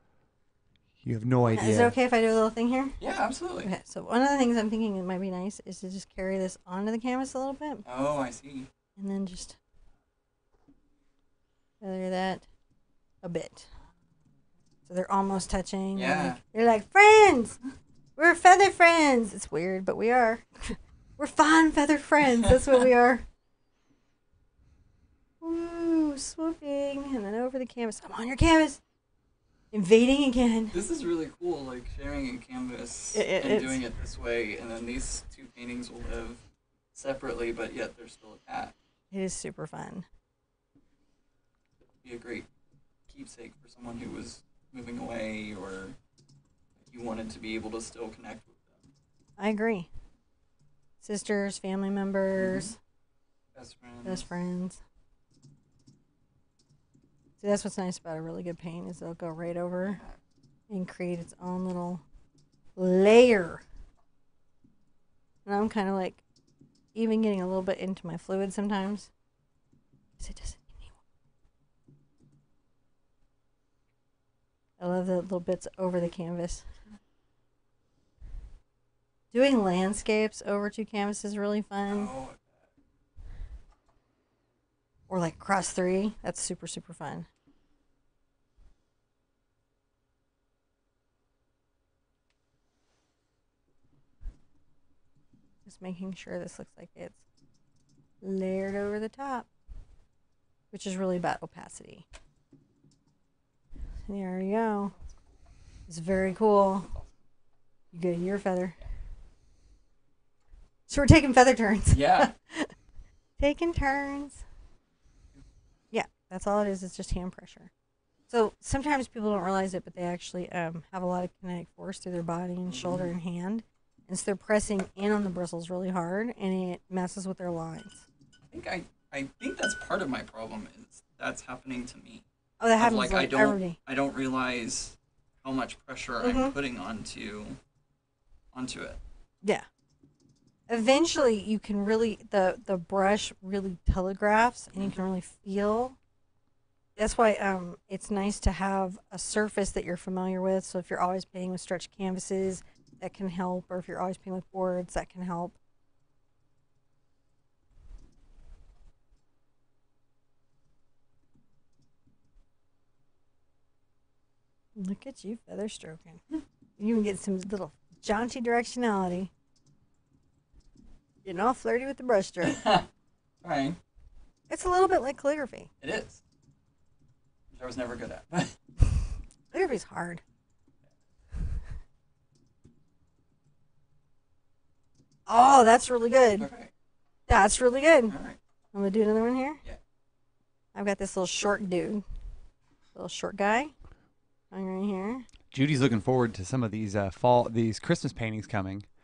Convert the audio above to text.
you have no idea. Is it okay if I do a little thing here? Yeah, absolutely. Okay. So one of the things I'm thinking it might be nice is to just carry this onto the canvas a little bit, Oh, I see. and then just feather that a bit. So they're almost touching. They're Yeah. like- They're like friends. We're feather friends. It's weird, but we are. We're fun feather friends. That's what we are. Woo, swooping, and then over the canvas. I'm on your canvas. Invading again. This is really cool, like sharing a canvas It- it- and it's- doing it this way, and then these two paintings will live separately, but yet they're still attached. It is super fun. It'd be a great keepsake for someone who was moving away, or you wanted to be able to still connect with them. I agree. Sisters, family members, mm-hmm. Best friends. best friends. See, that's what's nice about a really good paint is it'll go right over and create its own little layer. And I'm kind of like even getting a little bit into my fluid sometimes. 'cause it doesn't me I love the little bits over the canvas. Doing landscapes over two canvases is really fun. Oh, Or like cross three. That's super, super fun. Just making sure this looks like it's layered over the top, which is really about opacity. There we go. It's very cool. You good? Your feather. So we're taking feather turns. yeah. Taking turns. Yeah, that's all it is. It's just hand pressure. So sometimes people don't realize it, but they actually um, have a lot of kinetic force through their body and shoulder and hand. And so they're pressing in on the bristles really hard, and it messes with their lines. I think I, I think that's part of my problem is that's happening to me. Oh, that Of, happens like, like, I don't everybody. I don't realize how much pressure I'm Mhm. putting onto onto it. Yeah. Eventually, you can really the the brush really telegraphs, and you can really feel. That's why um, it's nice to have a surface that you're familiar with. So if you're always painting with stretched canvases, that can help, or if you're always painting with boards, that can help. Look at you feather stroking. You can get some little jaunty directionality. Getting all flirty with the brush stroke. Fine. it's a little bit like calligraphy. It is. Which I was never good at. Calligraphy's hard. Oh, that's really good. okay. That's really good. All right. I'm gonna do another one here. Yeah. I've got this little short dude, little short guy, going right here. Judy's looking forward to some of these uh, fall, these Christmas paintings coming.